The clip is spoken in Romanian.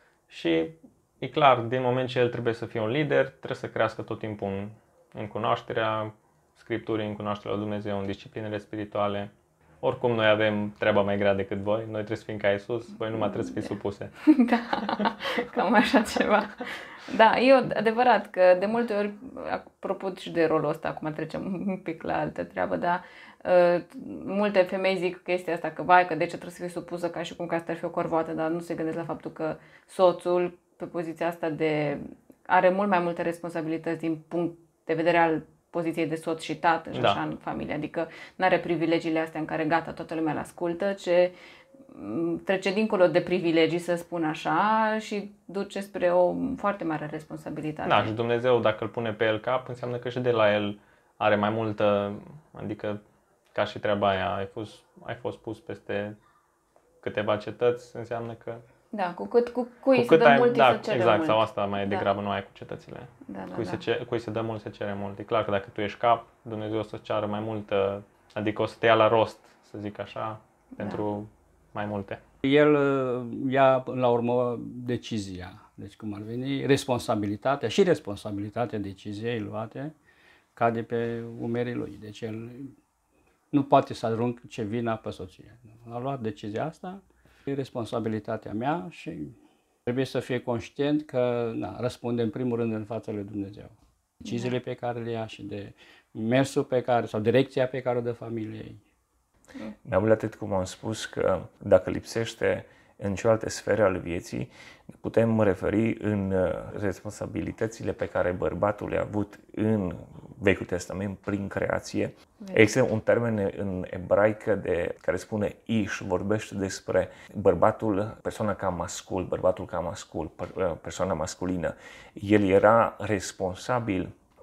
Și e clar, din moment ce el trebuie să fie un lider, trebuie să crească tot timpul în, în cunoașterea Scripturii, în cunoașterea lui Dumnezeu, în disciplinele spirituale. Oricum noi avem treaba mai grea decât voi, noi trebuie să fim ca Isus, voi numai trebuie să fiți supuse. da, cam așa ceva. Da, e adevărat că de multe ori, apropo și de rolul ăsta, acum trecem un pic la altă treabă, dar uh, multe femei zic chestia asta, că vai, că de ce trebuie să fie supusă ca și cum că asta ar fi o corvoată, dar nu se gândesc la faptul că soțul, pe poziția asta de are mult mai multe responsabilități din punct de vedere al poziției de soț și tată și da. așa în familie. Adică nu are privilegiile astea în care gata, toată lumea îl ascultă, ce mm, trece dincolo de privilegii, să spun așa, și duce spre o foarte mare responsabilitate. Da, și Dumnezeu, dacă îl pune pe el cap, înseamnă că și de la el are mai multă, adică ca și treaba aia, ai fost, ai fost pus peste câteva cetăți, înseamnă că da, cu cât cu cui cu cât se dă ai, mult, da, se cere exact, mult. sau asta mai da. degrabă nu ai cu cetățile. Da, da, cui, da. Se ce, cui se dă mult, se cere mult. E clar că dacă tu ești cap, Dumnezeu o să ceară mai mult, adică o să te ia la rost, să zic așa, da. pentru mai multe. El uh, ia la urmă decizia, deci cum ar veni, responsabilitatea și responsabilitatea deciziei luate cade pe umerii lui. Deci el nu poate să arunce vina pe soție. A luat decizia asta, E responsabilitatea mea și trebuie să fie conștient că na, răspunde în primul rând în fața lui Dumnezeu. Deciziile pe care le ia și de mersul pe care, sau direcția pe care o dă familiei. Mai atât cum am spus că dacă lipsește în cealaltă sfere ale vieții, putem referi în uh, responsabilitățile pe care bărbatul le-a avut în Vechiul Testament prin creație. Există un termen în ebraică de, care spune ish, vorbește despre bărbatul, persoana ca mascul, bărbatul ca mascul, uh, persoana masculină. El era responsabil